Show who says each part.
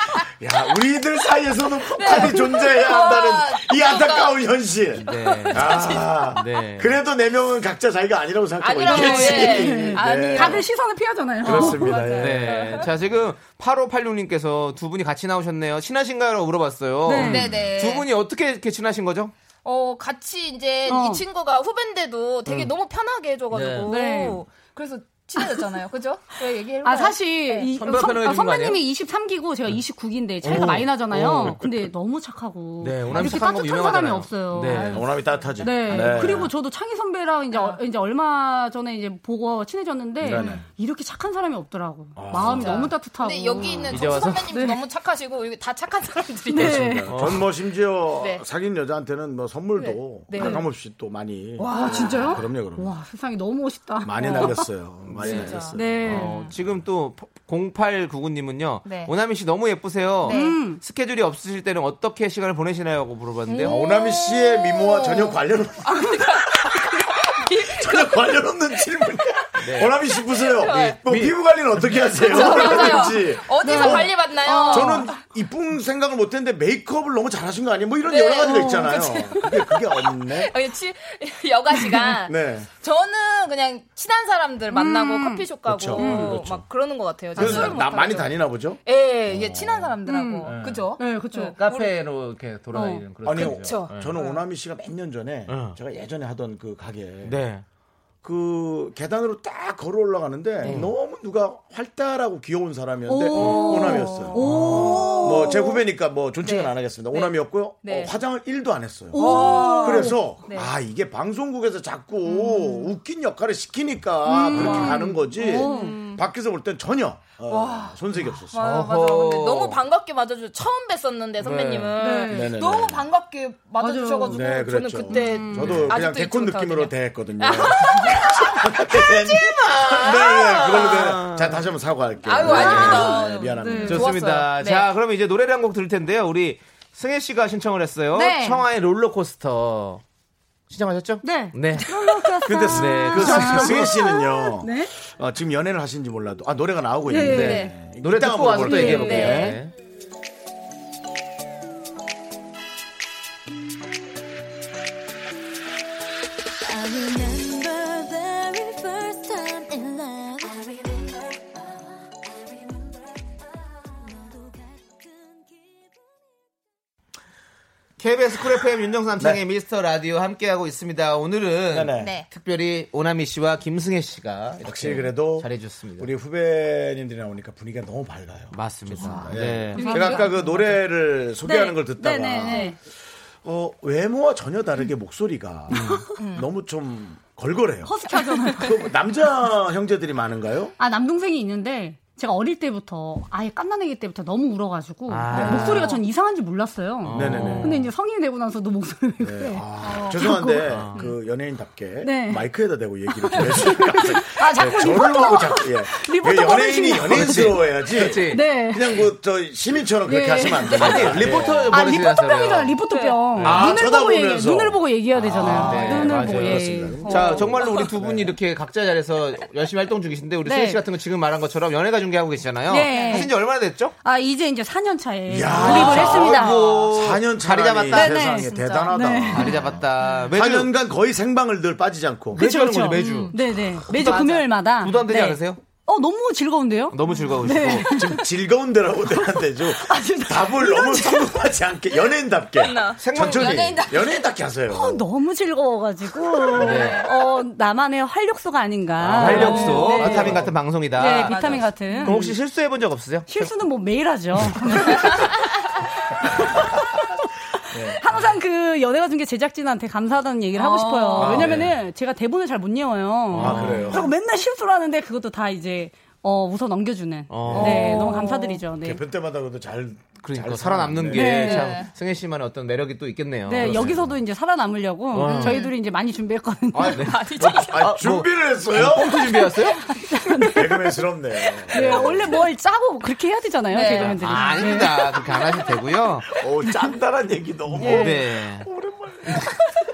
Speaker 1: 야, 우리들 사이에서도
Speaker 2: 네.
Speaker 1: 폭탄이 존재해야 한다는
Speaker 2: 아,
Speaker 1: 이
Speaker 2: 그러니까.
Speaker 1: 안타까운 현실.
Speaker 3: 네.
Speaker 1: 아,
Speaker 3: 네.
Speaker 1: 그래도 네 명은 각자 자기가 아니라고 생각하고
Speaker 2: 아니라고
Speaker 1: 있겠지. 네.
Speaker 2: 예. 어, 아니
Speaker 4: 다들 시선을 피하잖아요.
Speaker 1: 그렇습니다. 예.
Speaker 3: 네. 자, 지금 8586님께서 두 분이 같이 나오셨네요. 친하신가요?라고 물어봤어요.
Speaker 2: 네, 네.
Speaker 3: 두 분이 어떻게 이렇게 친하신 거죠?
Speaker 2: 어 같이 이제
Speaker 4: 어. 음.
Speaker 2: 이 친구가 후배인데도 되게 너무 편하게 해줘가지고
Speaker 4: 네. 네.
Speaker 2: 그래서 친해졌잖아요. 그죠? 왜 얘기해?
Speaker 4: 아 사실
Speaker 2: 네.
Speaker 4: 이
Speaker 3: 선배가 편하게 해준 거 음.
Speaker 4: 선, 배님이 23기고 제가 29기인데 차이가
Speaker 3: 오.
Speaker 4: 많이 나잖아요. 근데 너무 착하고
Speaker 3: 네, 오남이
Speaker 4: 이렇게
Speaker 3: 착한 거
Speaker 4: 따뜻한 사람이
Speaker 3: 유명하잖아요.
Speaker 4: 없어요.
Speaker 3: 네.
Speaker 1: 원함이 따뜻하지.
Speaker 4: 네. 그리고 저도 창희 선배랑 이제,
Speaker 2: 네.
Speaker 4: 어- 이제 얼마 전에 이제 보고 친해졌는데
Speaker 1: 네네.
Speaker 4: 이렇게 착한 사람이 없더라고.
Speaker 3: 아,
Speaker 4: 마음이 너무 따뜻하고.
Speaker 2: 근데 여기 있는
Speaker 3: 이제
Speaker 2: 정수
Speaker 3: 와서?
Speaker 2: 선배님도 너무 착하시고 여기 다 착한 사람들이
Speaker 4: 네.
Speaker 1: 전뭐 심지어
Speaker 2: 네.
Speaker 1: 사귄 여자한테는 뭐 선물도
Speaker 2: 네. 네.
Speaker 1: 가감없이 또 많이.
Speaker 4: 와 진짜요?
Speaker 1: 그럼요, 그럼요.
Speaker 4: 와 세상에 너무 멋있다.
Speaker 1: 많이 날렸어요. 많이 날렸어요.
Speaker 4: 네.
Speaker 3: 어, 지금 또 0899님은요.
Speaker 2: 네.
Speaker 3: 오나미 씨 너무 예쁘세요.
Speaker 2: 네.
Speaker 4: 음.
Speaker 3: 스케줄이 없으실 때는 어떻게 시간을 보내시나요고 물어봤는데요.
Speaker 1: 오나미
Speaker 2: 어. 아,
Speaker 1: 씨의 미모와 전혀 관련 없는 전혀 관련 없는 질문. 원아미 씨 보세요.
Speaker 2: 네.
Speaker 1: 뭐 피부 관리는 어떻게 하세요?
Speaker 2: 맞아요.
Speaker 1: 그렇지.
Speaker 4: 네.
Speaker 2: 어디서 관리 받나요?
Speaker 1: 저는 이쁜 생각을 못했는데 메이크업을 너무 잘하신 거 아니에요? 뭐 이런
Speaker 2: 네.
Speaker 1: 여러 가지가
Speaker 2: 어,
Speaker 1: 있잖아요. 그게 그게 없네.
Speaker 2: 아니, 어, 치- 여가 시간.
Speaker 1: 네.
Speaker 2: 저는 그냥 친한 사람들 만나고 커피숍 가고
Speaker 1: 그쵸. 음, 그쵸.
Speaker 2: 막 그러는 것 같아요. 저는
Speaker 1: 그래서
Speaker 2: 술을
Speaker 1: 나
Speaker 2: 못
Speaker 1: 많이 어.
Speaker 2: 하죠.
Speaker 1: 다니나 보죠?
Speaker 2: 예, 이게 친한 사람들하고 음. 그죠?
Speaker 4: 네, 그렇죠.
Speaker 3: 카페로 이렇게
Speaker 2: 어.
Speaker 3: 돌아다니는 그런
Speaker 1: 아니요.
Speaker 3: 스타일이죠. 네.
Speaker 2: 그쵸.
Speaker 1: 저는 오나미 씨가 몇 년 전에
Speaker 3: 어.
Speaker 1: 제가 예전에 하던 그 가게에
Speaker 3: 네.
Speaker 1: 그 계단으로 딱 걸어 올라가는데 너무 누가 활달하고 귀여운 사람이었는데
Speaker 4: 오.
Speaker 1: 오남이었어요. 뭐 제 후배니까 뭐 존칭은 안 하겠습니다. 오남이었고요.
Speaker 2: 네.
Speaker 1: 어, 화장을 1도 안 했어요.
Speaker 4: 오.
Speaker 1: 그래서
Speaker 2: 네.
Speaker 1: 아 이게 방송국에서 자꾸 웃긴 역할을 시키니까 그렇게 가는 거지. 밖에서 볼 땐 전혀 어, 손색이 없었어. 요
Speaker 2: 맞아, 맞아. 근데 너무 반갑게 맞아주셔. 처음 뵀었는데 선배님은
Speaker 4: 네.
Speaker 1: 네네네.
Speaker 2: 너무 반갑게 맞아주셔가지고
Speaker 1: 네,
Speaker 2: 저는
Speaker 1: 그랬죠.
Speaker 2: 그때
Speaker 1: 저도 그냥
Speaker 2: 아직도
Speaker 1: 개콘
Speaker 2: 잊지
Speaker 1: 느낌으로
Speaker 2: 못하거든요. 아,
Speaker 1: 대했거든요. 하지마. 네, 그걸로 대. 자 다시 한번 사과할게요.
Speaker 2: 아유,
Speaker 1: 네,
Speaker 2: 아닙니다.
Speaker 1: 네, 미안합니다.
Speaker 3: 좋습니다.
Speaker 2: 좋았어요. 네.
Speaker 3: 자, 그럼 이제 노래를 한 곡 들을 텐데요. 우리 승혜 씨가 신청을 했어요.
Speaker 4: 네.
Speaker 3: 청하의 롤러코스터. 신청하셨죠?
Speaker 4: 네.
Speaker 3: 네.
Speaker 1: 근데 스-
Speaker 3: 네,
Speaker 1: 그
Speaker 2: 아.
Speaker 3: 그렇습니다.
Speaker 1: 사- 승혜 씨는요.
Speaker 4: 네?
Speaker 1: 어, 지금 연애를 하시는지 몰라도 아 노래가 나오고 있는데
Speaker 2: 네.
Speaker 3: 노래
Speaker 1: 이따가
Speaker 3: 듣고 와서 또
Speaker 1: 물어볼게요.
Speaker 3: 얘기해 볼게요.
Speaker 2: 네.
Speaker 5: I remember very first time in love. I remember, I remember. 너도 가끔 기분
Speaker 3: KBS 쿨 FM 윤정수 남창의 미스터 라디오 함께하고 있습니다. 오늘은
Speaker 1: 네네.
Speaker 2: 네.
Speaker 3: 특별히 오나미 씨와 김승혜 씨가
Speaker 1: 확실히
Speaker 3: 이렇게
Speaker 1: 그래도
Speaker 3: 잘해줬습니다.
Speaker 1: 우리 후배님들이 나오니까 분위기가 너무 밝아요.
Speaker 3: 맞습니다.
Speaker 1: 예.
Speaker 3: 네.
Speaker 1: 제가 아까 그 노래를 소개하는
Speaker 2: 네.
Speaker 1: 걸 듣다가
Speaker 4: 네네네.
Speaker 1: 어, 외모와 전혀 다르게 목소리가 너무 좀 걸걸해요.
Speaker 4: 허스키하잖아요.
Speaker 1: 그 남자 형제들이 많은가요?
Speaker 4: 아 남동생이 있는데 제가 어릴 때부터 아예 깐난애기 때부터 너무 울어가지고
Speaker 3: 아.
Speaker 4: 목소리가 전 이상한지 몰랐어요.
Speaker 1: 아. 네네네.
Speaker 4: 근데 이제 성인이 되고 나서도 목소리 왜 그래?
Speaker 1: 아, 죄송한데
Speaker 3: 어.
Speaker 1: 그 연예인답게
Speaker 4: 네.
Speaker 1: 마이크에다 대고 얘기를 좀 해주니까
Speaker 4: 아 자꾸
Speaker 1: 네, 저를 보고 자꾸 예.
Speaker 4: 리포터
Speaker 1: 왜 연예인이
Speaker 4: 버릇이냐.
Speaker 1: 연예인스러워야지
Speaker 3: 그렇지.
Speaker 4: 네.
Speaker 1: 그냥 그 저 시민처럼 그렇게
Speaker 4: 예.
Speaker 1: 하시면 안 돼요.
Speaker 3: 아니, 리포터
Speaker 4: 아
Speaker 3: 버릇이라서요.
Speaker 4: 리포터병이잖아 리포터병.
Speaker 1: 아,
Speaker 4: 눈을 보고
Speaker 1: 쳐다보면서.
Speaker 4: 얘기 눈을 보고 얘기해야 되잖아요.
Speaker 3: 네,
Speaker 4: 눈을
Speaker 3: 맞아요.
Speaker 4: 보고 얘기.
Speaker 1: 그렇습니다.
Speaker 4: 어.
Speaker 3: 자, 정말로 우리 두 분이 이렇게 각자 자리에서 열심히 활동 중이신데 우리
Speaker 4: 네.
Speaker 3: 승혜 씨 같은 거 지금 말한 것처럼 연예가 중계하고 계시잖아요.
Speaker 4: 네.
Speaker 3: 하신 지 얼마나 됐죠?
Speaker 4: 아 이제 이제 4년 차에
Speaker 1: 이야.
Speaker 4: 독립을 했습니다.
Speaker 3: 아이고.
Speaker 1: 4년
Speaker 3: 자리
Speaker 1: 차라니
Speaker 3: 잡았다.
Speaker 4: 네,
Speaker 1: 세상에
Speaker 4: 네. 진짜.
Speaker 1: 대단하다.
Speaker 3: 자리 잡았다. 매주
Speaker 1: 4년간 거의 생방을 늘 빠지지 않고
Speaker 3: 매주 하는 거죠,
Speaker 4: 그쵸.
Speaker 3: 매주. 아,
Speaker 4: 네네 매주 금요일마다.
Speaker 3: 부담되지
Speaker 4: 네.
Speaker 3: 않으세요?
Speaker 4: 어 너무 즐거운데요?
Speaker 3: 너무 즐거우시고.
Speaker 1: 지금 즐거운 데라고 대한테 좀
Speaker 4: 아,
Speaker 1: 답을 너무 성급하지 않게 연예인답게
Speaker 3: 생방
Speaker 1: 천천히
Speaker 2: 연예인답게.
Speaker 1: 연예인답게 하세요.
Speaker 4: 어, 너무 즐거워가지고 어 나만의 활력소가 아닌가.
Speaker 3: 네. 활력소, 아,
Speaker 4: 네.
Speaker 3: 비타민 같은 방송이다.
Speaker 4: 네, 비타민 같은.
Speaker 3: 그럼 혹시 실수해 본 적 없으세요?
Speaker 4: 실수는 뭐 매일 하죠.
Speaker 3: 네.
Speaker 4: 항상 그 연애가 중계 제작진한테 감사하다는 얘기를
Speaker 3: 아.
Speaker 4: 하고 싶어요.
Speaker 3: 네.
Speaker 4: 왜냐면은 제가 대본을 잘 못 외워요.
Speaker 1: 아, 그래요?
Speaker 4: 그리고 맨날 실수를 하는데 그것도 다 이제 어, 웃어 넘겨주는.
Speaker 3: 어.
Speaker 4: 네, 너무 감사드리죠. 네.
Speaker 1: 개편 때마다 그래도 잘
Speaker 3: 그러니까
Speaker 1: 잘 살아남네.
Speaker 3: 살아남는 게
Speaker 4: 네.
Speaker 3: 참 승혜 씨만의 어떤 매력이 또
Speaker 1: 아,
Speaker 3: 있겠네요.
Speaker 4: 네, 여기서도 이제 살아남으려고 저희 둘이 이제 많이 준비했거든요.
Speaker 3: 아, 네.
Speaker 1: 아,
Speaker 2: 어, 뭐.
Speaker 1: 준비를 했어요?
Speaker 3: 꽁트 준비했어요? 뭐.
Speaker 1: 개그맨스럽네.
Speaker 4: 네, 원래 뭘 짜고 그렇게 해야 되잖아요,
Speaker 2: 네.
Speaker 4: 개그맨들이.
Speaker 3: 아, 아닙니다. 그렇게 안 하셔도 되고요.
Speaker 1: 오, 어, 짠다란 얘기 너무.
Speaker 2: 예.
Speaker 3: 네. 오랜만에.